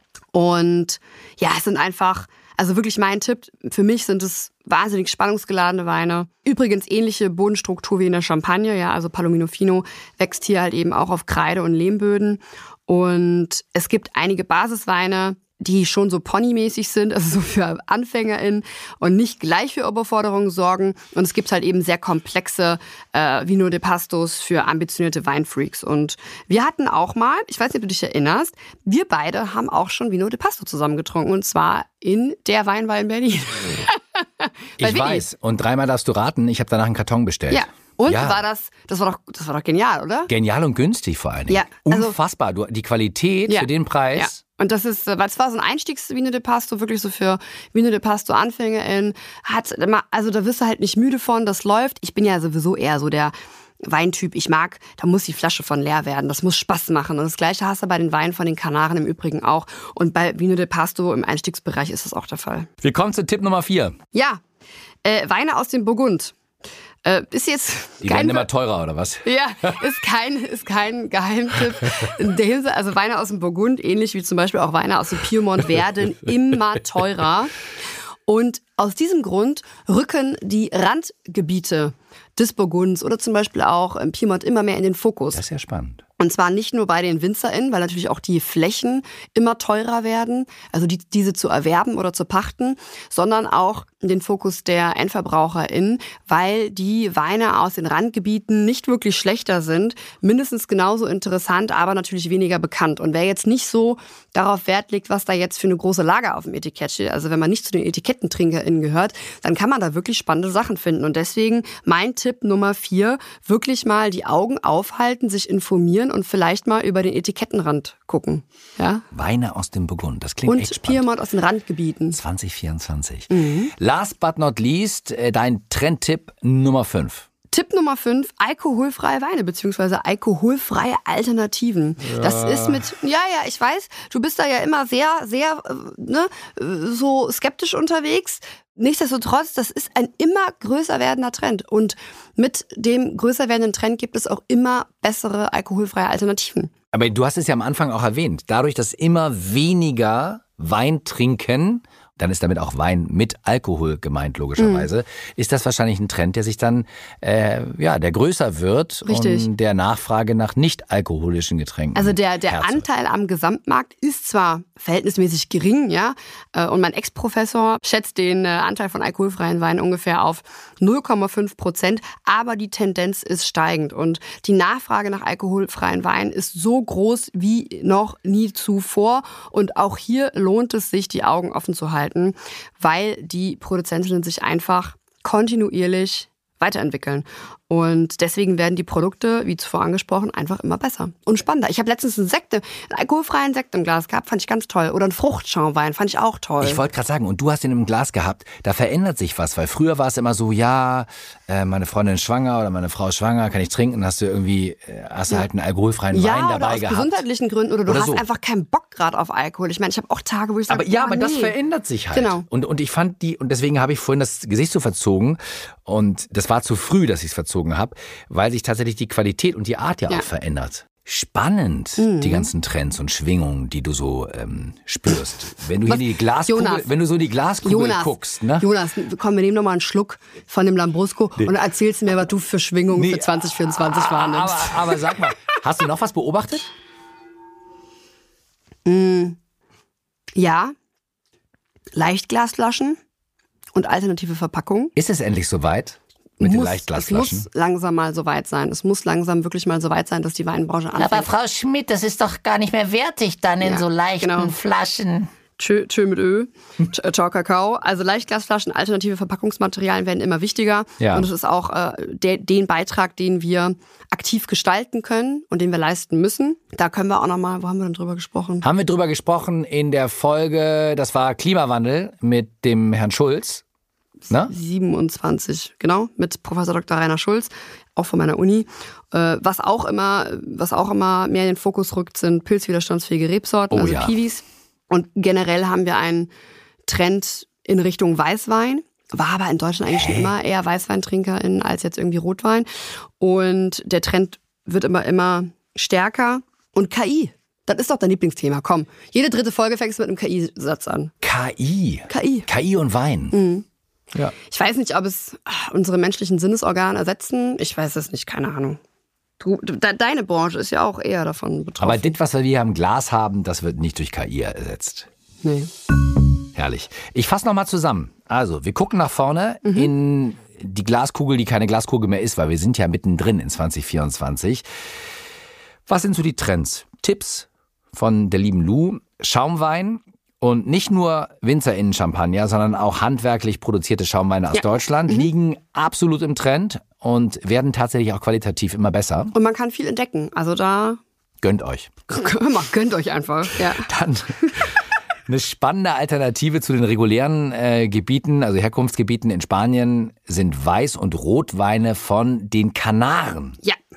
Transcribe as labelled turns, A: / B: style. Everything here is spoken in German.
A: Und ja, es sind einfach, also wirklich mein Tipp, für mich sind es wahnsinnig spannungsgeladene Weine. Übrigens ähnliche Bodenstruktur wie in der Champagne, ja, also Palomino Fino wächst hier halt eben auch auf Kreide- und Lehmböden. Und es gibt einige Basisweine, die schon so ponymäßig sind, also so für AnfängerInnen und nicht gleich für Überforderungen sorgen. Und es gibt halt eben sehr komplexe äh, Vino de Pastos für ambitionierte Weinfreaks. Und wir hatten auch mal, ich weiß nicht, ob du dich erinnerst, wir beide haben auch schon Vino de Pasto zusammen getrunken und zwar in der Weinwahl in Berlin.
B: Ich weiß. Und dreimal darfst du raten, ich habe danach einen Karton bestellt.
A: Ja. Und
B: Ja.
A: war das, das war doch, das war doch genial, oder?
B: Genial und günstig vor allen Dingen.
A: Ja, also-
B: Unfassbar. Du, die Qualität
A: Ja.
B: für den Preis.
A: Ja. Und das ist, weil es war so ein Einstiegs-Vino de Pasto, wirklich so für Vino de Pasto AnfängerInnen. Hat also da wirst du halt nicht müde von, das läuft. Ich bin ja sowieso eher so der Weintyp. Ich mag, da muss die Flasche von leer werden. Das muss Spaß machen. Und das Gleiche hast du bei den Weinen von den Kanaren im Übrigen auch. Und bei Vino de Pasto im Einstiegsbereich ist das auch der Fall.
B: Wir kommen zu Tipp Nummer vier.
A: Ja, äh, Weine aus dem Burgund. Äh, ist jetzt
B: Die
A: kein
B: werden immer teurer, oder was?
A: ja, ist kein, ist kein Geheimtipp. Also Weine aus dem Burgund, ähnlich wie zum Beispiel auch Weine aus dem Piemont, werden immer teurer. Und aus diesem Grund rücken die Randgebiete des Burgunds oder zum Beispiel auch im Piemont immer mehr in den Fokus.
B: Das ist ja spannend.
A: Und zwar nicht nur bei den WinzerInnen, weil natürlich auch die Flächen immer teurer werden, also die, diese zu erwerben oder zu pachten, sondern auch den Fokus der EndverbraucherInnen, weil die Weine aus den Randgebieten nicht wirklich schlechter sind, mindestens genauso interessant, aber natürlich weniger bekannt. Und wer jetzt nicht so darauf Wert legt, was da jetzt für eine große Lage auf dem Etikett steht, also wenn man nicht zu den EtikettenTrinkerInnen gehört, dann kann man da wirklich spannende Sachen finden. Und deswegen mein Tipp Nummer vier, wirklich mal die Augen aufhalten, sich informieren und vielleicht mal über den Etikettenrand gucken. Ja?
B: Weine aus dem Burgund. Das klingt echt
A: Und
B: spannend.
A: Piemont aus den Randgebieten.
B: 2024.
A: Mhm.
B: Last but not least, äh, dein Trendtipp Nummer 5.
A: Tipp Nummer 5, alkoholfreie Weine beziehungsweise alkoholfreie Alternativen. Das ist mit, ja, ja, ich weiß, du bist da ja immer sehr, sehr äh, ne, so skeptisch unterwegs. Nichtsdestotrotz, das ist ein immer größer werdender Trend. Und mit dem größer werdenden Trend gibt es auch immer bessere alkoholfreie Alternativen.
B: Aber du hast es ja am Anfang auch erwähnt. Dadurch, dass immer weniger Wein trinken, dann ist damit auch Wein mit Alkohol gemeint, logischerweise,
A: Mhm.
B: ist das wahrscheinlich ein Trend, der sich dann, äh, ja, der größer wird
A: Richtig.
B: und der Nachfrage nach nicht alkoholischen Getränken.
A: Also der, der
B: Herz wird.
A: Anteil am Gesamtmarkt ist zwar verhältnismäßig gering, ja, äh, und mein Ex-Professor schätzt den äh, Anteil von alkoholfreien Weinen ungefähr auf 0,5 Prozent, aber die Tendenz ist steigend und die Nachfrage nach alkoholfreien Weinen ist so groß wie noch nie zuvor und auch hier lohnt es sich, die Augen offen zu halten, weil die Produzentinnen sich einfach kontinuierlich weiterentwickeln. Und deswegen werden die Produkte, wie zuvor angesprochen, einfach immer besser und spannender. Ich habe letztens einen Sekt, einen alkoholfreien Sekt im Glas gehabt, fand ich ganz toll. Oder einen Fruchtschaumwein, fand ich auch toll.
B: Ich wollte gerade sagen, und du hast ihn im Glas gehabt, da verändert sich was, weil früher war es immer so, ja, äh, meine Freundin ist schwanger oder meine Frau ist schwanger, kann ich trinken, hast du irgendwie, äh, hast du halt einen alkoholfreien
A: ja,
B: Wein
A: oder
B: dabei
A: aus
B: gehabt.
A: gesundheitlichen Gründen oder du
B: Oder
A: hast
B: so.
A: einfach keinen Bock gerade auf Alkohol. Ich meine, ich habe auch Tage, wo ich sage,
B: Aber ja,
A: boah,
B: aber das
A: nee.
B: verändert sich halt.
A: Genau.
B: Und, und ich fand die, und deswegen habe ich vorhin das Gesicht so verzogen. Und das war zu früh, dass ich es verzogen habe, weil sich tatsächlich die Qualität und die Art ja,
A: Ja. Mhm.
B: auch verändert. Spannend, die ganzen Trends und Schwingungen, die du so ähm, spürst. Wenn du hier in die Glaskugel,
A: Jonas.
B: wenn du so in die Glaskugel
A: Jonas,
B: guckst, ne?
A: Jonas, komm, wir nehmen noch mal einen Schluck von dem Lambrusco und dann erzählst du mir, was du für Schwingungen
B: Nee,
A: für 2024 wahrnimmst.
B: Aber, aber sag mal, hast du noch was beobachtet?
A: Ja, Leichtglasflaschen und alternative Verpackungen.
B: Ist es endlich soweit mit den
A: muss,
B: Leichtglasflaschen?
A: Es muss langsam mal so weit sein. Es muss langsam wirklich mal so weit sein, dass die Weinbranche anfängt.
C: Aber Frau Schmidt, das ist doch gar nicht mehr wertig dann in
A: Ja,
C: so leichten
A: genau.
C: Flaschen.
A: Tschö, tschö mit Ö, äh, Ciao Kakao. Also Leichtglasflaschen, alternative Verpackungsmaterialien werden immer wichtiger.
B: Ja.
A: Und es ist auch äh, der, den Beitrag, den wir aktiv gestalten können und den wir leisten müssen. Da können wir auch nochmal, wo haben wir denn drüber gesprochen?
B: Haben wir drüber gesprochen in der Folge, das war Klimawandel mit dem Herrn Schulz. Ne?
A: 27, genau, mit Professor Dr. Rainer Schulz, auch von meiner Uni. Äh, was auch immer, was auch immer mehr in den Fokus rückt, sind pilzwiderstandsfähige Rebsorten,
B: Oh
A: also
B: ja.
A: Piwis. Und generell haben wir einen Trend in Richtung Weißwein. War aber in Deutschland eigentlich schon immer eher Weißweintrinkerin als jetzt irgendwie Rotwein. Und der Trend wird immer, immer stärker. Und KI, das ist doch dein Lieblingsthema. Komm, jede dritte Folge fängst du mit einem KI-Satz an.
B: KI.
A: KI.
B: KI und Wein.
A: Mhm.
B: Ja.
A: Ich weiß nicht, ob es ah, unsere menschlichen Sinnesorgane ersetzen. Ich weiß es nicht, keine Ahnung. Du, de, deine Branche ist ja auch eher davon betroffen.
B: Aber das, was wir hier im Glas haben, das wird nicht durch KI ersetzt.
A: nee.
B: Herrlich. Ich fasse nochmal zusammen. Also, wir gucken nach vorne
A: Mhm.
B: in die Glaskugel, die keine Glaskugel mehr ist, weil wir sind ja mittendrin in 2024. Was sind so die Trends? Tipps von der lieben Lou. Schaumwein und nicht nur WinzerInnen Champagner, sondern auch handwerklich produzierte Schaumweine aus
A: Ja. Mhm.
B: Deutschland liegen absolut im Trend und werden tatsächlich auch qualitativ immer besser.
A: Und man kann viel entdecken. Also da,
B: Gönnt euch.
A: gönnt euch einfach. Ja.
B: Dann eine spannende Alternative zu den regulären äh, Gebieten, also Herkunftsgebieten in Spanien, sind Weiß- und Rotweine von den Kanaren.
A: ja.